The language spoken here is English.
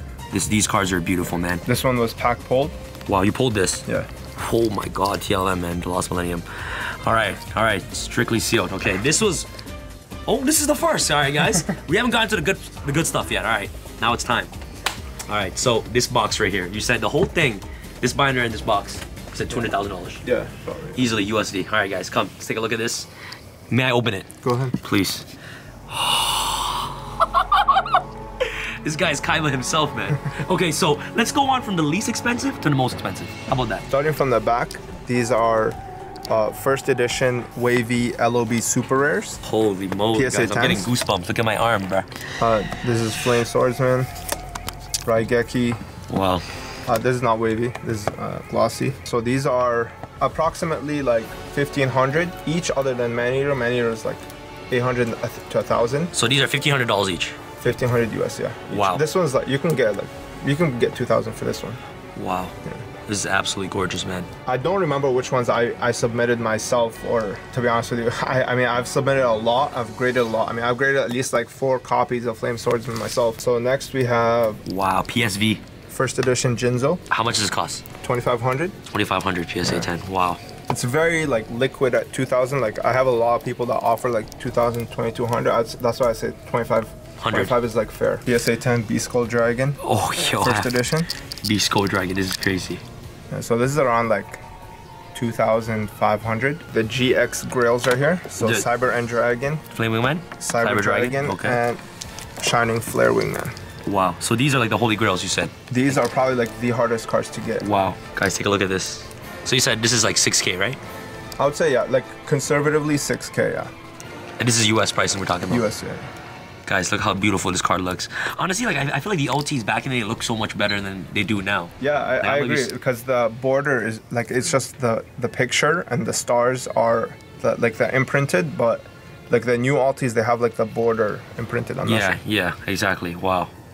This these cards are beautiful, man. This one was pack pulled. Wow, you pulled this. Yeah. Oh my god, TLM man, the Lost Millennium. All right, all right, strictly sealed. Okay, this was. Oh, this is the first. All right, guys, we haven't gotten to the good, the good stuff yet. All right, now it's time. All right, so this box right here, you said the whole thing, this binder and this box, said two hundred thousand dollars, Yeah. Probably. easily USD. All right, guys, come, let's take a look at this. May I open it, Go ahead. please? this guy is Kaiba himself, man. Okay, so let's go on from the least expensive to the most expensive. How about that? Starting from the back, these are uh, first edition wavy LOB super rares. Holy moly, PSA guys, I'm getting goosebumps. Look at my arm, bro. Uh, this is Flame Swordsman, Raigeki. Wow. Uh, this is not wavy. This is uh, glossy. So these are approximately like 1500 each, other than Maneater. Maneater is like 800 to 1000. So these are $1,500 each. 1500 US, yeah. each. Wow. This one's like you can get like you can get 2000 for this one. Wow. This is absolutely gorgeous, man. I don't remember which ones I, I submitted myself, or to be honest with you, I, I mean, I've submitted a lot. I've graded a lot. I mean, I've graded at least like four copies of Flame Swordsman myself. So next we have Wow, PSV. first edition Jinzo, How much does it cost? 2500. 2500 PSA 10. Wow. It's very like liquid at 2000. Like I have a lot of people that offer like 2000, 2200. That's why I say 25. 25 is like fair. PSA 10 Beast Skull Dragon, Oh, yo. first edition. Beast Skull Dragon. This is crazy. So this is around like 2,500. The GX grills are here. So The- Cyber End Dragon, Flame Wingman? Cyber, Dragon, Okay. and Shining Flare Wingman. wow. So these are like the holy grails you said. These are probably like the hardest cards to get. Wow. Guys, take a look at this. So you said this is like 6K, right? I would say yeah, like conservatively 6K, yeah. And this is US pricing we're talking about. US, yeah. Guys, look how beautiful this card looks. Honestly, like I, I feel like the OTs back in the day look so much better than they do now. Yeah, I, Like, I agree because the border is like it's just the the picture and the stars are the, like the imprinted, but like the new altis they have like the border imprinted on Yeah, them. yeah, exactly. Wow.